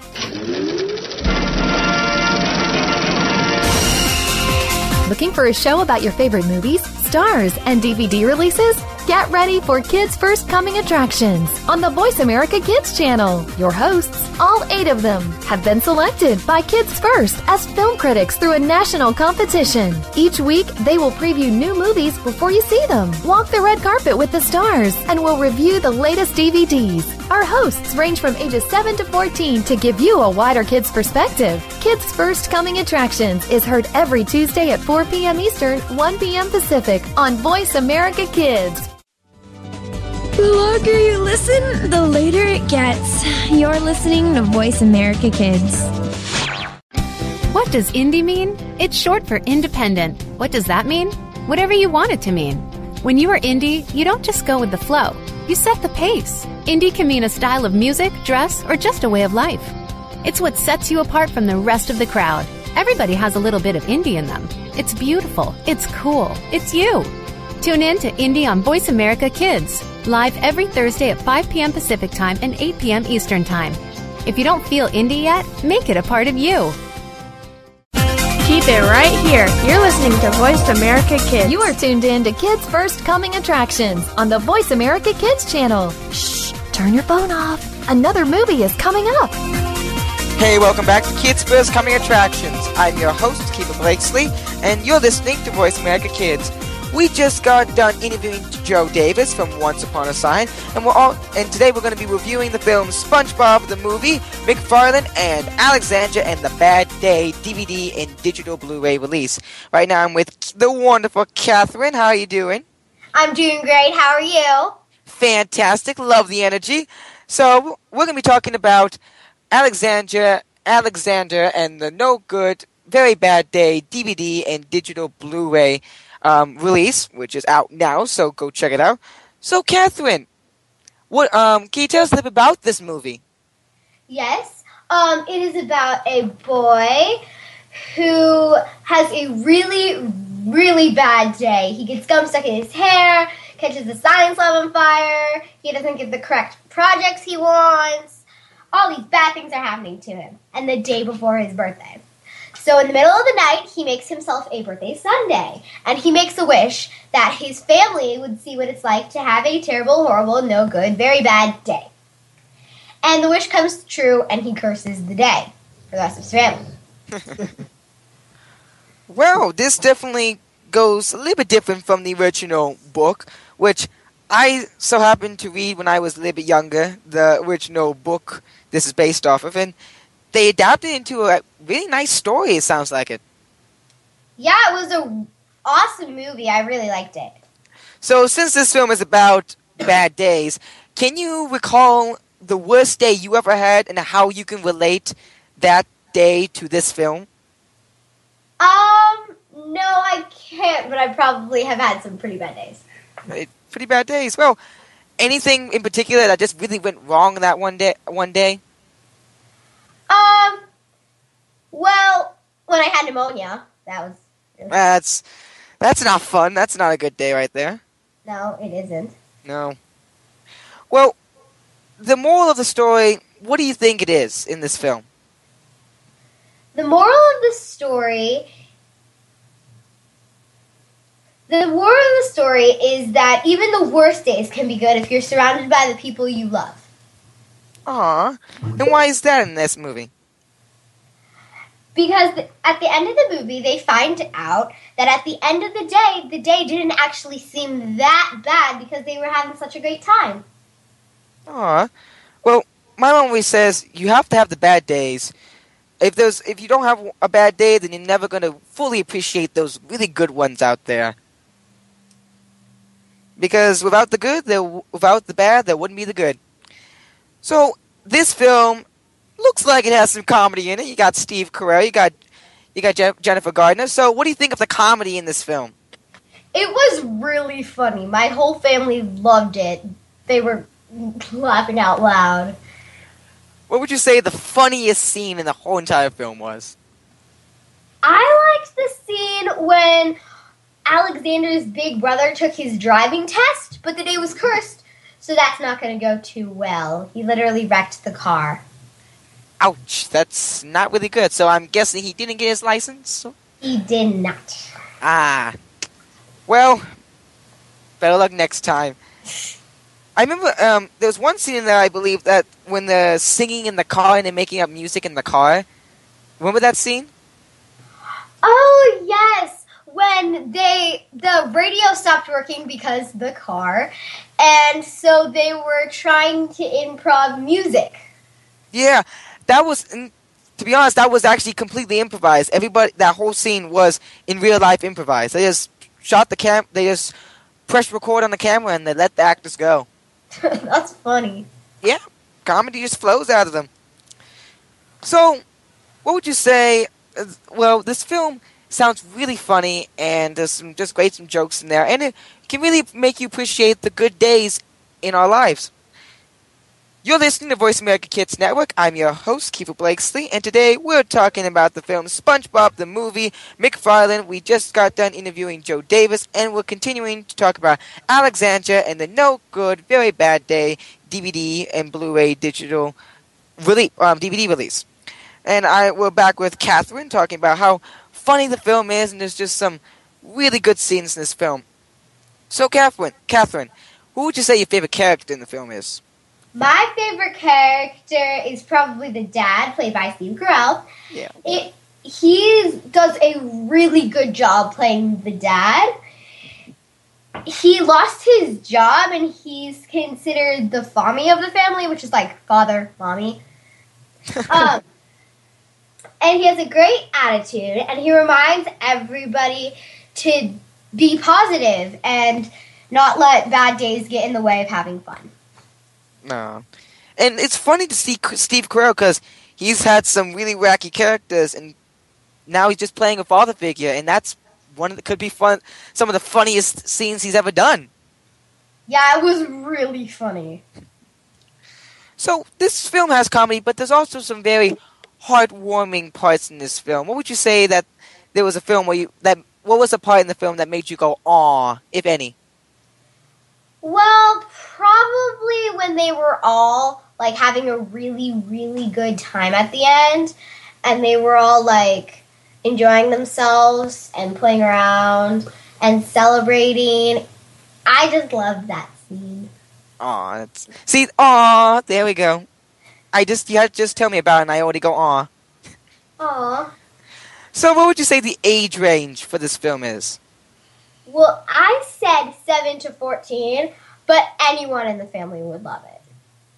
For a show about your favorite movies, stars, and DVD releases? Get ready for Kids First Coming Attractions on the Voice America Kids channel. Your hosts, all eight of them, have been selected by Kids First as film critics through a national competition. Each week, they will preview new movies before you see them, walk the red carpet with the stars, and will review the latest DVDs. Our hosts range from ages 7 to 14 to give you a wider kids perspective. Kids First Coming Attractions is heard every Tuesday at 4 p.m. Eastern, 1 p.m. Pacific on Voice America Kids. The longer you listen, the later it gets. You're listening to Voice America Kids. What does indie mean? It's short for independent. What does that mean? Whatever you want it to mean. When you are indie, you don't just go with the flow, you set the pace. Indie can mean a style of music, dress, or just a way of life. It's what sets you apart from the rest of the crowd. Everybody has a little bit of indie in them. It's beautiful, it's cool, it's you. Tune in to Indie on Voice America Kids, live every Thursday at 5 p.m. Pacific Time and 8 p.m. Eastern Time. If you don't feel indie yet, make it a part of you. Keep it right here. You're listening to Voice America Kids. You are tuned in to Kids First Coming Attractions on the Voice America Kids channel. Shh, turn your phone off. Another movie is coming up. Hey, welcome back to Kids First Coming Attractions. I'm your host, Keefer Blakeslee, and you're listening to Voice America Kids. We just got done interviewing Joe Davis from Once Upon a Sign, and we're all and today we're going to be reviewing the film SpongeBob the movie, McFarland and Alexandra and the Bad Day DVD and digital Blu-ray release. Right now I'm with the wonderful Katherine. How are you doing? I'm doing great. How are you? Fantastic. Love the energy. So we're going to be talking about Alexandra, Alexander, and the No Good, Very Bad Day DVD and digital Blu-ray um, release, which is out now. So go check it out. So Katherine, what um, can you tell us a little bit about this movie? Yes. Um, it is about a boy who has a really, really bad day. He gets gum stuck in his hair, catches the science lab on fire, he doesn't get the correct projects he wants. All these bad things are happening to him. And the day before his birthday. So in the middle of the night, he makes himself a birthday sundae, And he makes a wish that his family would see what it's like to have a terrible, horrible, no good, very bad day. And the wish comes true, and he curses the day for the rest of his family. Well, this definitely goes a little bit different from the original book, which I so happened to read when I was a little bit younger. The original book this is based off of, and they adapted it into a really nice story. It sounds like it. Yeah, it was a awesome movie. I really liked it. So, since this film is about bad days, can you recall the worst day you ever had and how you can relate that day to this film? Um, no, I can't, but I probably have had some pretty bad days. Pretty bad days. Well, anything in particular that just really went wrong that one day? One day? Um. Well, when I had pneumonia, that was That's that's not fun. That's not a good day right there. no, it isn't. No. Well, the moral of the story. What do you think it is in this film? The moral of the story. The moral of the story is that even the worst days can be good if you're surrounded by the people you love. Aw. And why is that in this movie? Because at the end of the movie, they find out that at the end of the day, the day didn't actually seem that bad because they were having such a great time. Aw. Well, my mom always says you have to have the bad days. If there's if you don't have a bad day, then you're never gonna fully appreciate those really good ones out there. Because without the good, there without the bad, there wouldn't be the good. So this film looks like it has some comedy in it. You got Steve Carell, you got you got Je- Jennifer Gardner. So what do you think of the comedy in this film? It was really funny. My whole family loved it. They were laughing out loud. What would you say the funniest scene in the whole entire film was? I liked the scene when Alexander's big brother took his driving test, but the day was cursed, so that's not going to go too well. He literally wrecked the car. Ouch, that's not really good. So I'm guessing he didn't get his license. He did not. Ah. Well, better luck next time. I remember um, there was one scene that I believe, that when they're singing in the car and they're making up music in the car. Remember that scene? Oh yes, when they the radio stopped working because the car, and so they were trying to improv music. Yeah, that was. To be honest, that was actually completely improvised. Everybody, that whole scene was in real life improvised. They just shot the cam. They just pressed record on the camera and they let the actors go. That's funny. Yeah, comedy just flows out of them. So, what would you say? uh, Well, this film sounds really funny, and there's some just great some jokes in there, and it can really make you appreciate the good days in our lives. You're listening to Voice America Kids Network. I'm your host, Keefer Blakeslee, and today we're talking about the film SpongeBob the movie. McFarland. We just got done interviewing Joe Davis, and we're continuing to talk about Alexandra and the No Good, Very Bad Day DVD and Blu-ray digital release, um, DVD release. And I we're back with Katherine talking about how funny the film is, and there's just some really good scenes in this film. So, Katherine, Katherine, who would you say your favorite character in the film is? My favorite character is probably the dad, played by Steve Carell. Yeah. It, he does a really good job playing the dad. He lost his job and he's considered the fammy of the family, which is like father, mommy. Um, and he has a great attitude and he reminds everybody to be positive and not let bad days get in the way of having fun. No. And it's funny to see Steve Carell because he's had some really wacky characters, and now he's just playing a father figure, and that's one of the, could be fun. Some of the funniest scenes he's ever done. Yeah, it was really funny. So this film has comedy, but there's also some very heartwarming parts in this film. What would you say that there was a film where you that what was a part in the film that made you go "aw," if any? Well, probably when they were all like having a really, really good time at the end, and they were all like enjoying themselves and playing around and celebrating. I just love that scene. Aw, see, aw, there we go. I just you had to just tell me about it, and I already go aw. Aw. So, what would you say the age range for this film is? Well, I said 7 to 14, but anyone in the family would love it.